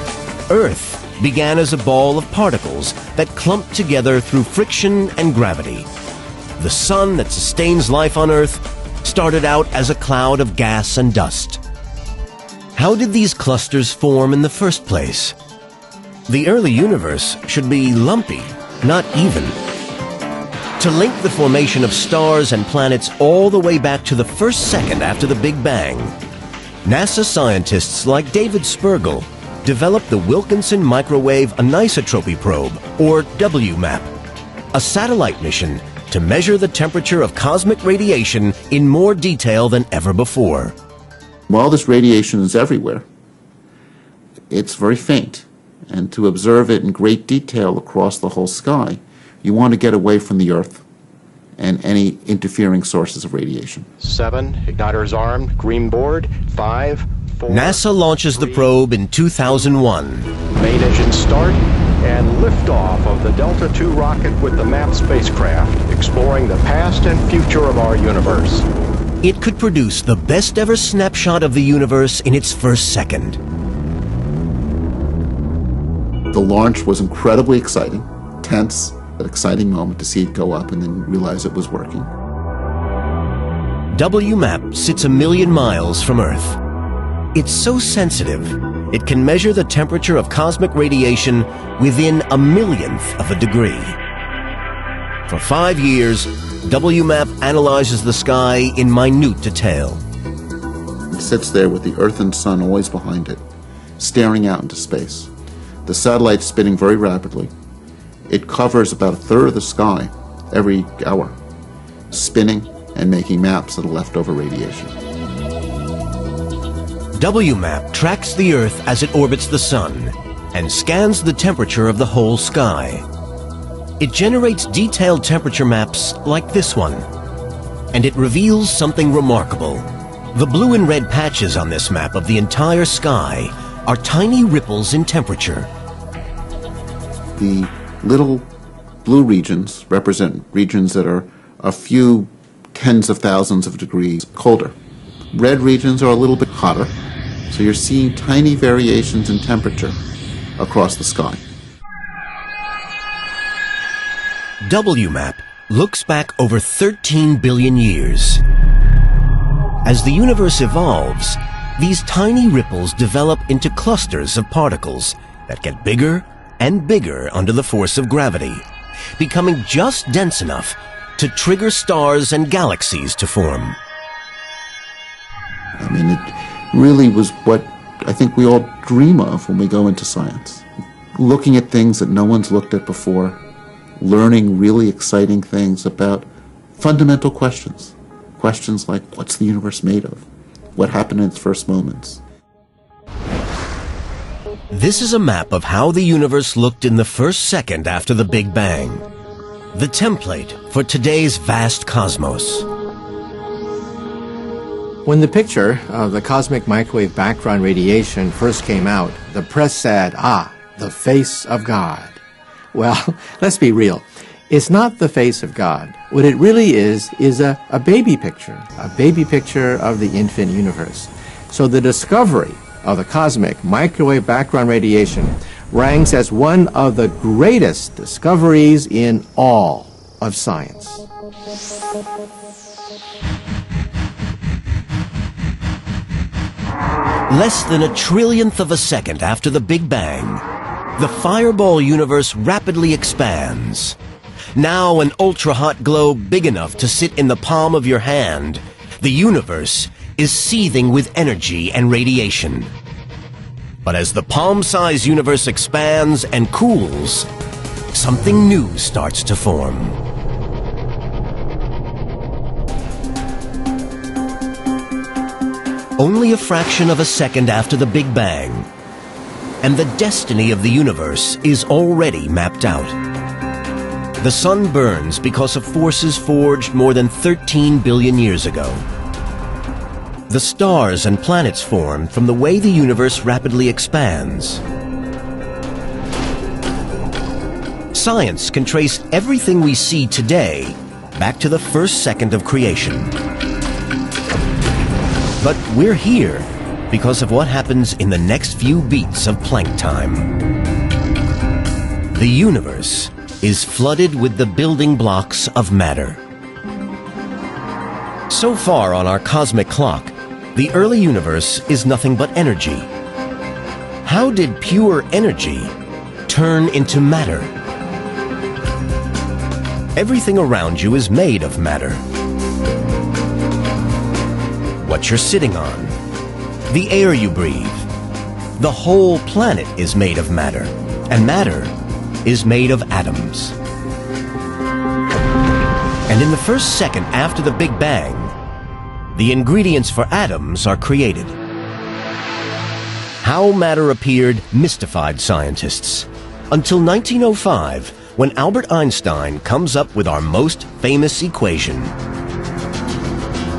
Earth began as a ball of particles that clumped together through friction and gravity. The sun that sustains life on Earth started out as a cloud of gas and dust. How did these clusters form in the first place? The early universe should be lumpy, not even. To link the formation of stars and planets all the way back to the first second after the Big Bang, NASA scientists like David Spergel developed the Wilkinson Microwave Anisotropy Probe, or WMAP, a satellite mission to measure the temperature of cosmic radiation in more detail than ever before. While this radiation is everywhere, it's very faint. And to observe it in great detail across the whole sky, you want to get away from the Earth and any interfering sources of radiation. Seven, igniters armed, green board, five, four. NASA launches the probe in 2001. Main engine start, and liftoff of the Delta II rocket with the MAP spacecraft, exploring the past and future of our universe. It could produce the best ever snapshot of the universe in its first second. The launch was incredibly exciting, tense, an exciting moment to see it go up and then realize it was working. WMAP sits a million miles from Earth. It's so sensitive it can measure the temperature of cosmic radiation within a millionth of a degree. For five years, WMAP analyzes the sky in minute detail. It sits there with the Earth and Sun always behind it, staring out into space. The satellite's spinning very rapidly. It covers about a third of the sky every hour, spinning and making maps of the leftover radiation. WMAP tracks the Earth as it orbits the Sun and scans the temperature of the whole sky. It generates detailed temperature maps like this one, and it reveals something remarkable. The blue and red patches on this map of the entire sky are tiny ripples in temperature. The little blue regions represent regions that are a few tens of thousands of degrees colder. Red regions are a little bit hotter, so you're seeing tiny variations in temperature across the sky. WMAP looks back over 13 billion years. As the universe evolves, these tiny ripples develop into clusters of particles that get bigger and bigger under the force of gravity, becoming just dense enough to trigger stars and galaxies to form. I mean, it really was what I think we all dream of when we go into science. Looking at things that no one's looked at before, learning really exciting things about fundamental questions. Questions like what's the universe made of? What happened in its first moments? This is a map of how the universe looked in the first second after the Big Bang. The template for today's vast cosmos. When the picture of the cosmic microwave background radiation first came out, the press said, ah, the face of God. Well, let's be real. It's not the face of God. What it really is, is a, a baby picture, a baby picture of the infant universe. So the discovery of the cosmic microwave background radiation ranks as one of the greatest discoveries in all of science. Less than a trillionth of a second after the Big Bang, the fireball universe rapidly expands. now an ultra-hot globe big enough to sit in the palm of your hand, the universe is seething with energy and radiation. But as the palm-sized universe expands and cools, something new starts to form. Only a fraction of a second after the Big Bang, and the destiny of the universe is already mapped out. The sun burns because of forces forged more than 13 billion years ago. The stars and planets form from the way the universe rapidly expands. Science can trace everything we see today back to the first second of creation. But we're here because of what happens in the next few beats of Planck time. The universe is flooded with the building blocks of matter. So far on our cosmic clock, the early universe is nothing but energy. How did pure energy turn into matter? Everything around you is made of matter. What you're sitting on, the air you breathe, the whole planet is made of matter, and matter is made of atoms. And in the first second after the Big Bang, the ingredients for atoms are created. How matter appeared mystified scientists until 1905 when Albert Einstein comes up with our most famous equation.